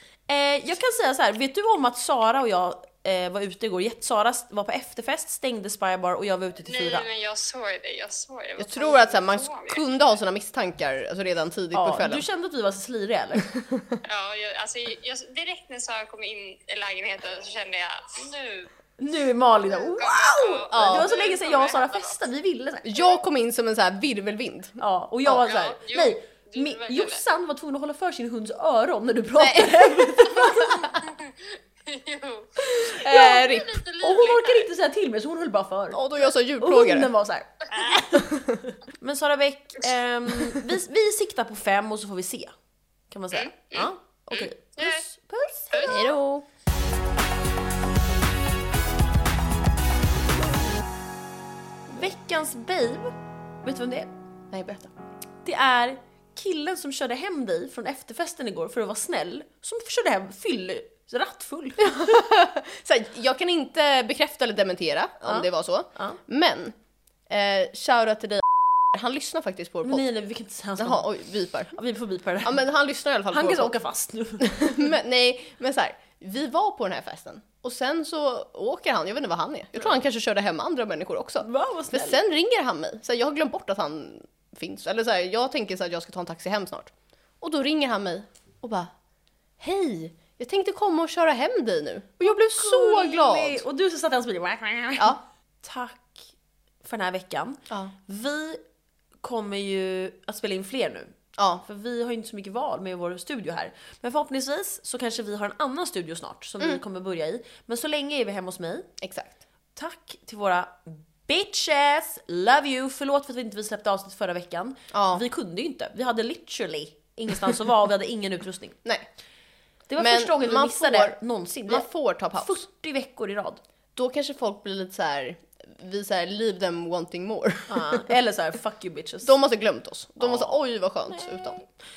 Eh, jag kan säga så här, vet du om att Sara och jag eh, var ute igår. Jett- Sara var på efterfest, stängde Spy Bar och jag var ute till fyra. Nej men jag såg det, jag såg det. Jag tror att så här, man kunde ha sina misstankar alltså, redan tidigt på Ja, kvällen. du kände att vi var så sliriga eller? Ja, jag, alltså, jag, direkt när Sara kom in i lägenheten så kände jag nu... nu är Malin wow! Ja. Det var så länge sedan jag och Sara festade, vi ville så här. Jag kom in som en så här virvelvind. Ja, och jag var så här, Ja, jo, nej. du mi- verkar Jossan var tvungen att hålla för sin hunds öron när du pratade. jo. Ja, RIP. Lite Eh, Och hon orkade inte säga till mig så hon höll bara för. Och då är jag så Och hunden djurplågare. var så här. Men Sara Bäck, ehm, vi, vi siktar på fem och så får vi se. Kan man säga. mm. Ja, okej. Mm. Puss, puss. Hejdå! Veckans babe, vet du vem det är? Nej, berätta. Det är killen som körde hem dig från efterfesten igår för att vara snäll, som körde hem fyll, rattfull. Så här, jag kan inte bekräfta eller dementera om Ja. det var så. Ja. Men, eh, shoutout till dig Han lyssnar faktiskt på vår Men podd. nej, nej, vi kan inte säga hans namn. Jaha, oj, vipar. Ja, Vi får bipa det Ja där. men han lyssnar i alla fall Han på kan så vår podd. åka fast nu. men, Nej, men så här. Vi var på den här festen och sen så åker han, jag vet inte vad han är. Jag tror han kanske körde hem andra människor också. Va, vad För snäll. sen ringer han mig. Så här, jag har glömt bort att han finns. Eller så här, jag tänker så här, att jag ska ta en taxi hem snart. Och då ringer han mig och bara Hej! Jag tänkte komma och köra hem dig nu. Och jag blev så glad! Gullig. Och du så satt i hans bil. Ja. Tack för den här veckan. Ja. Vi kommer ju att spela in fler nu. Ja. För vi har ju inte så mycket val med vår studio här. Men förhoppningsvis så kanske vi har en annan studio snart som vi kommer börja i. Men så länge är vi hemma hos mig. Exakt. Tack till våra bitches! Love you! Förlåt för att vi inte vi släppte avsnitt förra veckan. Ja. Vi kunde ju inte. Vi hade literally ingenstans att vara och vi hade ingen utrustning. Nej, Det var Men första gången vi man missade får- någonsin. Vi man har får ta paus. 40 veckor i rad. Då kanske folk blir lite så här, vi så här, leave them wanting more. Ja, Eller så här, fuck you bitches. De måste ha glömt oss. De måste, oj vad skönt utan.